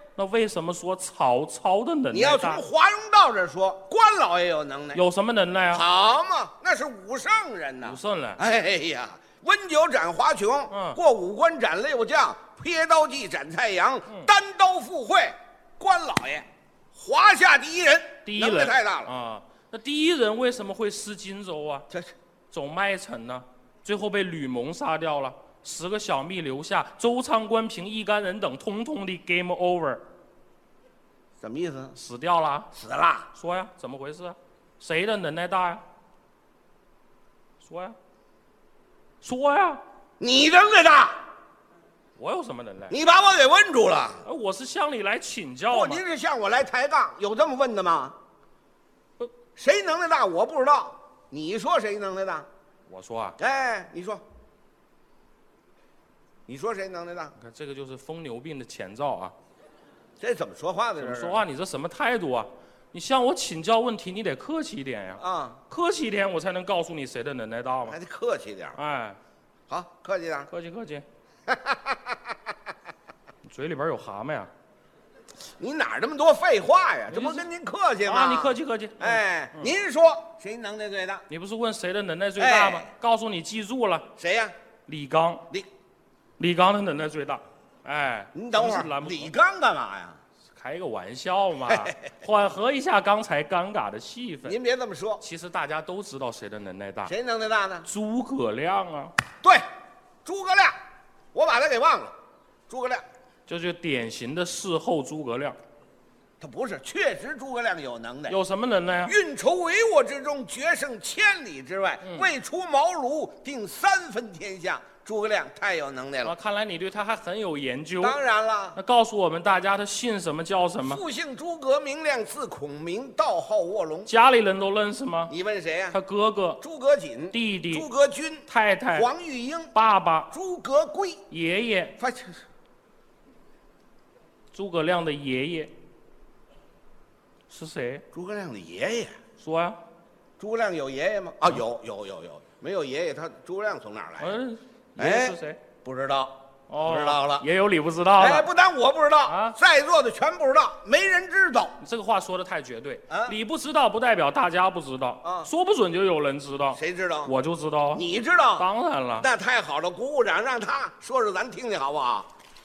那为什么说曹操的能你要耐从大？华容道这说，关老爷有能耐，有什么能耐啊？好嘛，那是武圣人呐武，圣人，哎呀，温酒斩华雄，嗯过五关斩六将，撇刀计斩蔡阳，嗯单刀赴会，关老爷，华夏第一人，第一能人耐太大了。啊、那第一人为什么会失荆州啊？这是走麦城呢、最后被吕蒙杀掉了。十个小蜜留下，周仓、关平一干人等通通的 game over，什么意思？死掉了。死了？说呀，怎么回事？啊谁的能耐大呀？说呀，说呀，你扔的大，我有什么能耐？你把我给问住了。哎我是向你来请教不，嘛您。是向我来抬杠，有这么问的吗不？谁能耐大？我不知道。你说谁能耐大？我说啊，哎，你说，你说谁能耐大？你看这个就是疯牛病的前兆啊！这怎么说话的？怎啊这么是说话？你这什么态度啊？你向我请教问题，你得客气一点呀，啊？客气一点，我才能告诉你谁的能耐大嘛还。得客气点儿。哎，好，客气点儿。客气 客气。你嘴里边有蛤蟆呀？你哪儿那么多废话呀？这不跟您客气吗？啊，你客。气客气。哎，哎，您说谁能耐最大？你不是问谁的能耐最大吗哎？告诉你，记住了，谁呀？李刚，李，李刚的能耐最大。哎，您等会是儿拦，不住李刚干嘛呀？开个玩笑嘛，缓和一下刚才尴尬的气氛。您别这么说，其实大家都知道谁的能耐大，谁能耐大呢？诸葛亮啊，对，诸葛亮，我把他给忘了。诸葛亮，这就典型的事后诸葛亮，他不是，确实诸葛亮有能耐。有什么能耐啊？运筹帷幄之中，决胜千里之外，嗯未出茅庐，定三分天下。诸葛亮太有能耐啊，了。看来你对他还很有研究。当然了，那告诉我们大家他姓什么叫什么，复姓诸葛，名亮，字孔明，道号卧龙。家里人都认识吗？你问谁呀、啊他哥哥、诸葛瑾、弟弟诸葛均、太太、黄玉英、爸爸、诸葛珪。爷爷，发现诸葛亮的爷爷是谁？诸葛亮的爷爷，说啊呀、诸葛亮有爷爷吗？啊，有有有有，没有爷爷，他诸葛亮从哪儿来？嗯、爷爷是谁？不知道，哦，哎不知道了。也有你不知道的。哎，不但我不知道啊，在座的全不知道，没人知道。这个话说的太绝对啊你不知道不代表大家不知道啊说不准就有人知道，谁知道？我就知道啊。你知道？当然了，那太好了，鼓鼓掌，让他说说咱听听好不好？